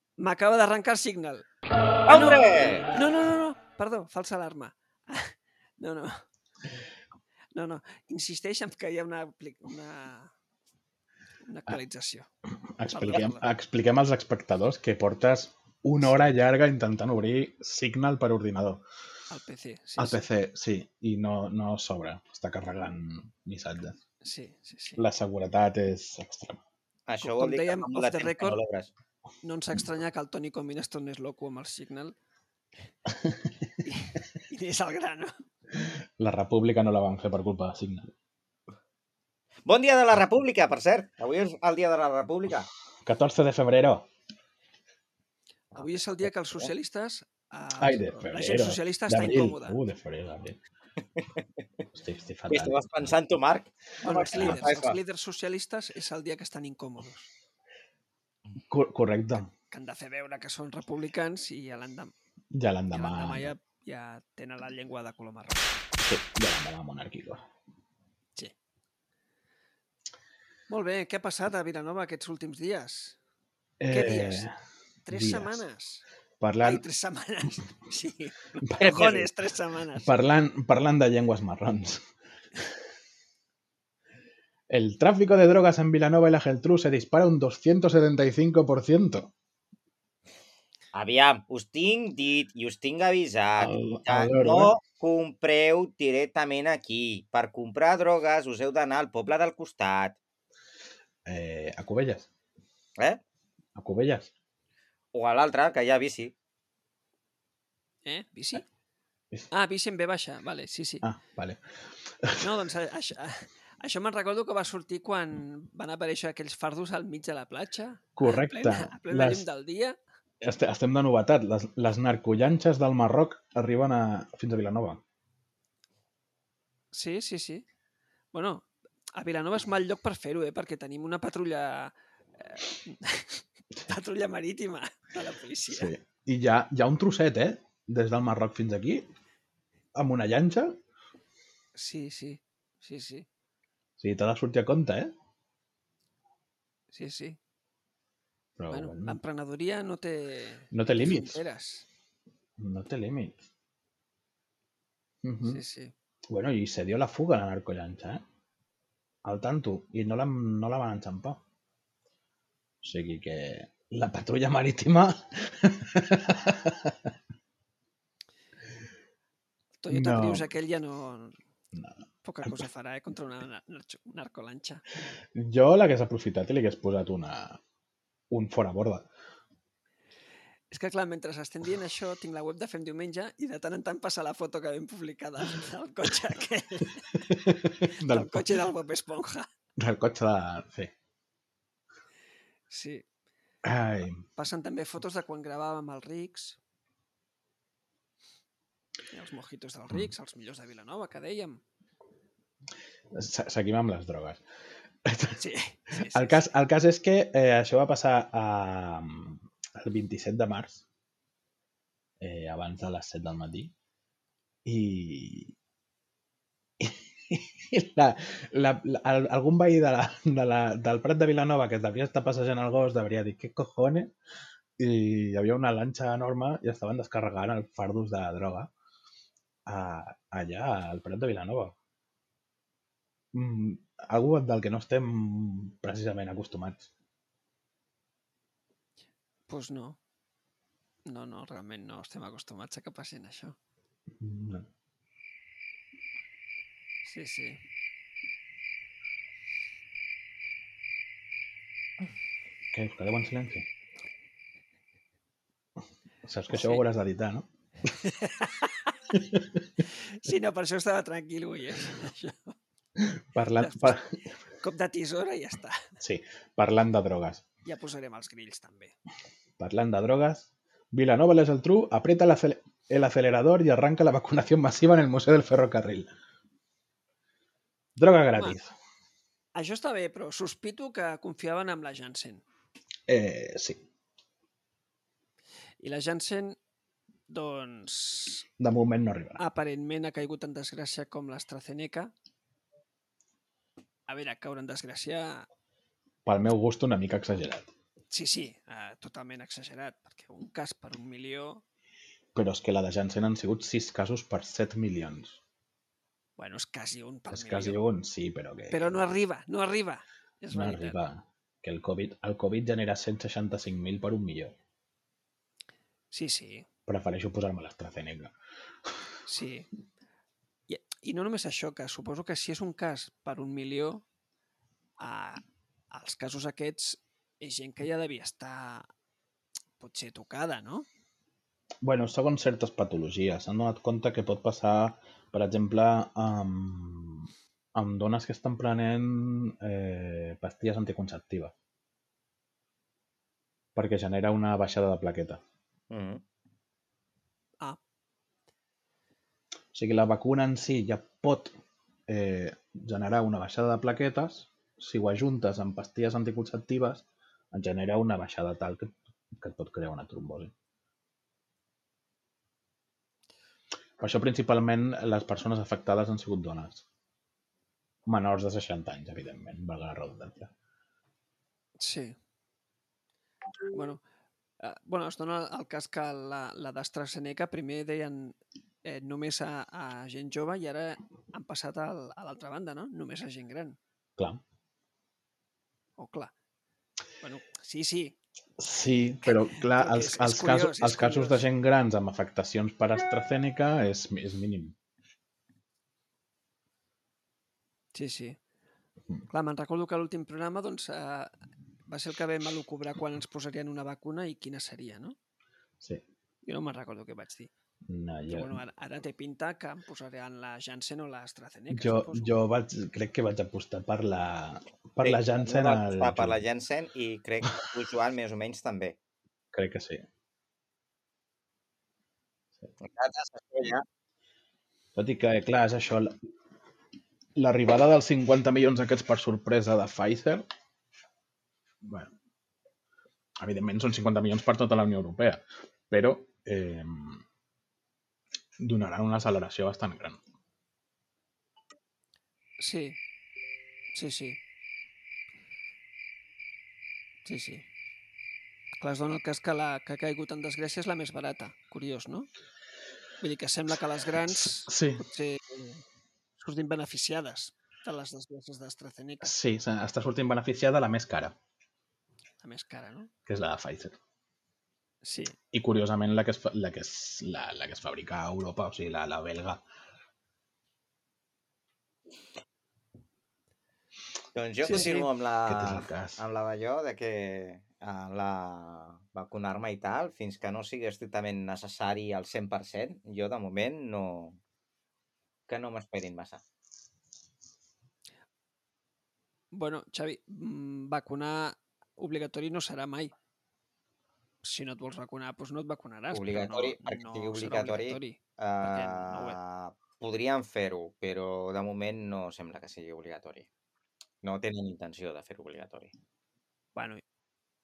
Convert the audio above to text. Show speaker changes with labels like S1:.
S1: M'acaba
S2: Ah,
S1: d'arrencar el Signal.
S2: Hombre!
S1: No, no, no, no, perdó, falsa alarma. No, no. No, no. Insisteix en que hi ha una, apli- una, una actualització.
S3: Expliquem,
S1: Parla, parla.
S3: expliquem als espectadors que portes una hora llarga intentant obrir Signal per ordinador.
S1: Al PC. Sí,
S3: Al PC, sí, i no, no s'obre. Està carregant missatges.
S1: Sí, sí, sí.
S3: La seguretat és extrema.
S2: Això
S1: Com- com
S2: vol dir que
S1: dèiem,
S2: fa
S1: off
S2: molt de
S1: the
S2: temps que
S1: record.
S2: no l'obres.
S1: No ens estranya que el Toni Comín es tornés loco amb el Signal. I, i és el gran, no?
S3: La república no la van fer per culpa de Signal.
S2: Bon dia de la República, per cert. Avui és el dia de la República.
S3: 14 de febrero.
S1: Avui és el dia que els socialistes... eh,
S3: Ai, de
S1: la gent
S3: febrero.
S1: socialista està
S3: D'abril.
S1: incòmoda.
S3: Uh, de febrero, d'abril. Estic, estic
S2: Què
S3: fatal.
S2: estaves pensant tu, Marc?
S1: Bueno, els,
S2: Ah,
S1: líders,
S2: clar.
S1: els líders socialistes és el dia que estan incòmodos,
S3: Cor correcte.
S1: que han de fer veure que són republicans i a l'endemà
S3: Ja
S1: i a
S3: l'endemà...
S1: l'endemà ja, ja tenen la llengua de color marró.
S3: Sí, ja l'endemà monàrquico.
S1: Molt bé, què ha passat a Vilanova aquests últims dies?
S3: Eh,
S1: Què dies? Tres
S3: dies.
S1: setmanes.
S3: Parlant,
S1: Ai, tres setmanes. Sí,
S2: Tres
S1: cojones, tres setmanes.
S3: Parlant, parlant de llengües marrons. El tráfico de drogas en Vilanova y la Geltrú se dispara un 275%.
S2: Aviam, us tinc dit i us tinc avisat
S3: Al-
S2: que
S3: alhora.
S2: no
S1: eh?
S2: compreu directament aquí. Per comprar drogues us heu d'anar al poble del costat.
S3: Eh, a Cubelles,
S2: Eh?
S3: a Cubelles.
S2: O a l'altre, que hi ha bici.
S1: Eh? Bici?
S3: Bici.
S1: Ah, bici en B baixa. Vale, sí, sí.
S3: Ah, vale.
S1: No, doncs a- això, a- això me'n recordo que va sortir quan van aparèixer aquells fardos al mig de la platja.
S3: Correcte.
S1: A plena, a plena
S3: Les-
S1: llum del dia.
S3: Este, estem de novetat. Les, les narcollanxes del Marroc arriben a, fins a Vilanova.
S1: Sí, sí, sí. Bueno, a Vilanova és mal lloc per fer-ho, eh? perquè tenim una patrulla... Eh, patrulla marítima de la policia.
S3: Sí. I hi ha, hi ha un trosset, eh? Des del Marroc fins aquí, amb una llanxa. O
S1: Sí, sí, sí, sí,
S3: sigui, t'ha de sortir a compte, eh?
S1: sí, sí.
S3: Però
S1: Bueno,
S3: bueno,
S1: l'emprenedoria no té...
S3: no té límits.
S1: fronteres.
S3: No té límits. Mhm.
S1: Sí, sí.
S3: Bueno, y se dio la fuga la narcollanxa, eh? Al tanto. I no la, no la van enxampar. O sigui que la patrulla marítima...
S1: Toyota
S3: No.
S1: no. Prius aquell ja no...
S3: No.
S1: Poca cosa farà, eh? Contra una nar- narco- narcolanxa.
S3: Jo l'hagués aprofitat i li hagués posat una... un fora borda.
S1: És que, clar, mentre estem dient això, tinc la web de Fem Diumenge i de tant en tant passa la foto que vam publicar del, del cotxe aquell,
S3: Del,
S1: del cotxe del Bob Esponja.
S3: del cotxe de... Sí.
S1: Sí.
S3: Ai,
S1: Passen també fotos de quan gravàvem els rics. I els mojitos dels rics, els millors de Vilanova, que dèiem.
S3: se- seguim amb les drogues.
S1: Sí, sí, sí,
S3: El cas, el cas és que eh, això va passar a, el 27 de març, eh, abans de les 7 del matí, i, i la, la, la, el, algun veí de la, de la, del Prat de Vilanova que devia estar passejant el gos devia dir, què cojones? I hi havia una lanxa enorme i estaven descarregant el fardus de droga a, allà, al Prat de Vilanova mm, algú del que no estem precisament acostumats.
S1: Pues no. No, no, realment no estem acostumats a que passin això.
S3: No.
S1: Sí, sí.
S3: Què, us quedeu en silenci? Saps que
S1: Sí.
S3: això ho hauràs d'editar, no?
S1: Sí, no, per això estava tranquil avui. Eh? Això.
S3: Parlant, pa,
S1: Cop de tisora i ja està.
S3: sí, parlant de drogues.
S1: Ja posarem els grills, també.
S3: Parlant de drogues, Vilanova i la Geltrú aprieta el, acel- el acelerador y arranca la vacunación masiva en el Museo del Ferrocarril. Droga gratis.
S1: Això està bé, però sospito que confiaven amb la Janssen.
S3: Eh, sí,
S1: I la Janssen, doncs,
S3: de moment no arribarà.
S1: aparentment ha caigut en desgràcia com l'AstraZeneca. A veure, caure en desgràcia...
S3: Pel meu gust una mica exagerat.
S1: Sí, sí, eh, totalment exagerat, perquè un cas per un milió...
S3: Però és que la de Janssen han sigut 6 casos per 7 milions.
S1: Bueno, és quasi un pel
S3: És
S1: milió.
S3: quasi un, sí, però que
S1: Però no arriba, no arriba. És
S3: no
S1: veritat.
S3: arriba. Que el Covid, el Covid genera 165.000 per un milió.
S1: Sí, sí,
S3: Prefereixo posar-me l'AstraZeneca.
S1: sí. I, I no només això, que suposo que si és un cas per un milió, a, als casos aquests és gent que ja devia estar potser tocada, no?
S3: bueno, segons certes patologies. S'han donat compte que pot passar, per exemple, amb, amb dones que estan prenent eh, pastilles anticonceptives. Perquè genera una baixada de plaqueta.
S2: Mm.
S3: O sigui, la vacuna en si ja pot eh, generar una baixada de plaquetes. Si ho ajuntes amb pastilles anticonceptives, et genera una baixada tal que, que et pot crear una trombosi. Per això, principalment, les persones afectades han sigut dones. Menors de 60 anys, evidentment, valga la redundància.
S1: Sí. Bueno, eh, bueno es dona el cas que la, la d'AstraZeneca primer deien eh, només a, a gent jove i ara han passat al, a l'altra banda, no? Només a gent gran.
S3: Clar.
S1: O clar. Bueno, sí, sí.
S3: Sí, però clar,
S1: Perquè
S3: els,
S1: és- és
S3: els,
S1: curiós,
S3: casos,
S1: és
S3: els casos de
S1: curiós.
S3: gent grans amb afectacions per AstraZeneca és, és mínim.
S1: Sí, sí.
S3: Mm.
S1: Clar, me'n recordo que l'últim programa doncs, eh, va ser el que vam elucubrar quan ens posarien una vacuna i quina seria, no?
S3: Sí.
S1: Jo no me'n recordo què vaig dir.
S3: No,
S1: Però,
S3: jo,
S1: bueno, ara, ara té pinta que em posaran la Janssen o l'AstraZeneca.
S3: Jo,
S1: Eh, suposo.
S3: jo vaig, crec que vaig apostar per la, per la Janssen.
S2: No, no,
S3: al-
S2: per la Janssen i crec que tu, Joan, més o menys també.
S3: Crec que sí.
S2: Encara t'has de fer ja.
S3: Tot i que, clar, és això. la- L'arribada dels 50 milions aquests per sorpresa de Pfizer, bueno, evidentment són 50 milions per tota la Unió Europea, però eh, donaran una acceleració bastant gran.
S1: Sí. Sí, sí. Sí, sí. Clar, es dona el cas que la que ha caigut en desgràcia és la més barata. Curiós, no? Vull dir que sembla que les grans
S3: Sí,
S1: potser surtin beneficiades de les desgràcies d'AstraZeneca.
S3: sí, se- està sortint beneficiada la més cara,
S1: La més cara, no?
S3: que és la de Pfizer.
S1: Sí.
S3: i curiosament la que es, fa- la que es, la, la que es fabrica a Europa, o sigui, la, la belga.
S2: Doncs jo
S1: Sí,
S2: sí,
S1: sí.
S2: continuo amb la,
S3: Aquest és el cas.
S2: amb la d'allò de que a la vacunar-me i tal, fins que no sigui estrictament necessari al 100%, jo de moment no... que no m'esperin massa.
S1: Bueno, Xavi, mm, vacunar obligatori no serà mai. Si no et vols vacunar, doncs no et vacunaràs. però
S2: Obligatori,
S1: no,
S2: perquè
S1: no
S2: sigui
S1: serà
S2: obligatori,
S1: obligatori. Perquè no ho
S2: Uh, podríem fer-ho, però de moment no sembla que sigui obligatori. No tenen intenció de fer-ho obligatori.
S1: Bueno,